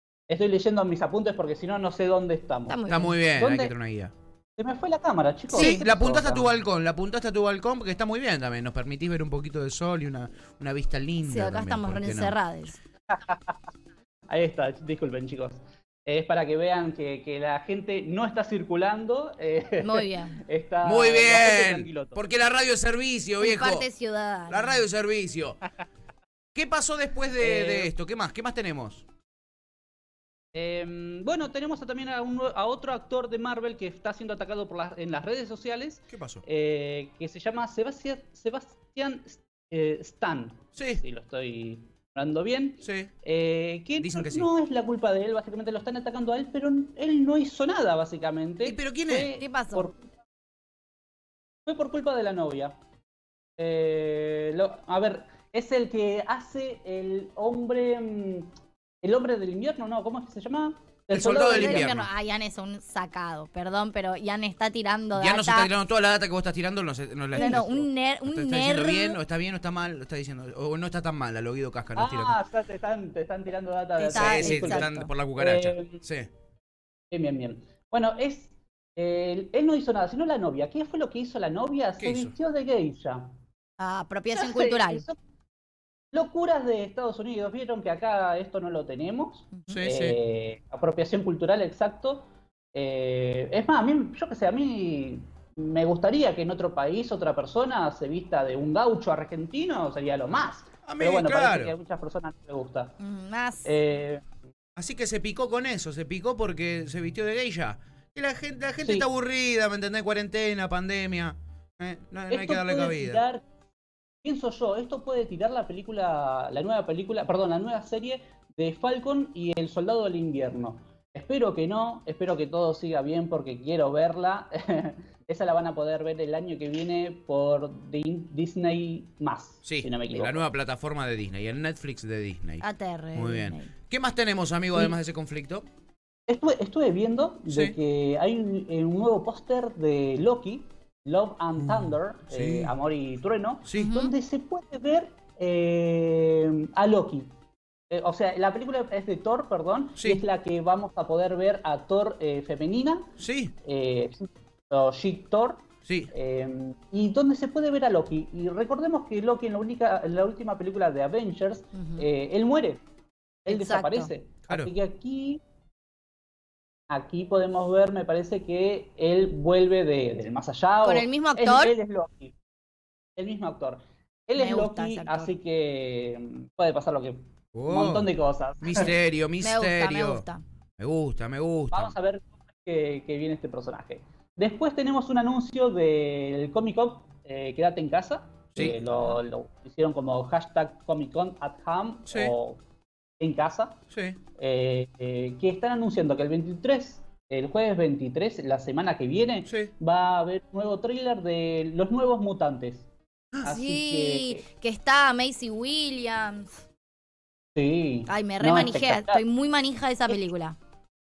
Estoy leyendo mis apuntes porque si no, no sé dónde estamos. Está muy Está muy bien, hay que ¿Dónde? tener una guía. Se me fue la cámara, chicos. Sí, ¿Qué la pasó apuntaste a acá? tu balcón, la apuntaste a tu balcón porque está muy bien también. Nos permitís ver un poquito de sol y una, una vista linda. Sí, acá también, estamos ¿por qué no? reencerrados. Ahí está, disculpen, chicos. Eh, Es para que vean que, que la gente no está circulando. eh, Muy bien. está Muy bastante bien. tranquiloto. Porque la radio es servicio, Y viejo. parte ciudadana. La radio es servicio. ¿Qué pasó después de, de Eh, esto? ¿Qué más? ¿Qué más tenemos? Eh, bueno, tenemos también a, un- a otro actor de Marvel que está siendo atacado por las- en las redes sociales. ¿Qué pasó? eh, que se llama Sebastián, Sebastián eh, Stan. Sí. Si lo estoy hablando bien. Sí. Eh, que Dicen no, que sí. no es la culpa de él, básicamente lo están atacando a él, pero él no hizo nada, básicamente. ¿Y pero quién es? Fue ¿Qué pasó? por- Fue por culpa de la novia. Eh, lo- a ver, es el que hace el hombre. mm, El hombre del invierno, ¿no? ¿Cómo es que se llama? El soldado del Del invierno. invierno. Ah, Ian es un sacado, perdón, pero Ian está tirando Ya nos está data. tirando toda la data que vos estás tirando, no, sé- no la No, no, un, ner- ¿Está, un está diciendo nerd. bien, o está bien, o está mal, lo está diciendo. O no está tan mal, al oído casca nos tira. Ah, ya te están, te están tirando data de Te está- sí, sí, te Disculpa. exacto. están por la cucaracha. Eh, sí. Bien, bien, bien. Bueno, es. eh, él no hizo nada, sino la novia. ¿Qué fue lo que hizo la novia? Se ¿Qué hizo? vistió de geisha. Ah, Ya apropiación sé, cultural. son Locuras de Estados Unidos. Vieron que acá esto no lo tenemos. Sí, sí. Eh, Apropiación cultural, exacto. Eh, es más, a mí, yo qué sé, a mí me gustaría que en otro país otra persona se vista de un gaucho argentino, sería lo más. A mí, Pero bueno, claro. parece que a muchas personas no les gusta. Mm, Más. Eh, Así que se picó con eso, se picó porque se vistió de geisha. Que la gente, la gente Sí. está aburrida, ¿me entendés? Cuarentena, pandemia. Eh, no, no hay esto que darle puede cabida. tirar- pienso yo, esto puede tirar la película, la nueva película, perdón, la nueva serie de Falcon y El Soldado del Invierno. Espero que no, espero que todo siga bien porque quiero verla. Esa la van a poder ver el año que viene por Di- Disney más, Sí, si no me equivoco. Ah. la nueva plataforma de Disney, el Netflix de Disney. ATR. Muy bien. Disney. ¿Qué más tenemos, amigo, Y- además de ese conflicto? Estuve, estuve viendo Sí. de que hay un, eh, un nuevo póster de Loki, Love and Thunder, Mm, eh, sí. Amor y Trueno, Sí. Ujú. donde se puede ver eh, a Loki. Eh, o sea, la película es de Thor, perdón, Sí. y es la que vamos a poder ver a Thor eh, femenina, Sí, eh, o She-Thor, sí. eh, y donde se puede ver a Loki. Y recordemos que Loki en la, única, en la última película de Avengers, Ujú. eh, él muere, él Exacto. desaparece. Claro. Así que aquí, aquí podemos ver, me parece que él vuelve de, del más allá. ¿Con o- el mismo él- actor? Él, es Loki. El mismo actor. Él Me es gusta Loki, ese actor. así que mm, puede pasar lo que Oh, un montón de cosas. Misterio, Me gusta, me misterio. gusta. Me gusta, me gusta. Vamos a ver cómo es que, que viene este personaje. Después tenemos un anuncio del Comic Con, eh, Quédate en casa. Sí. que lo, lo hicieron como hashtag Comic Con at home Sí. o en casa. Sí. eh, eh, que están anunciando que el 23, el jueves 23, la semana que viene, Sí. va a haber un nuevo tráiler de Los Nuevos Mutantes. Ah, Así Sí, que... está Macy Williams. que, sí. Ay, me No, re manijea. espectacular. Eh, Estoy muy manija de esa película.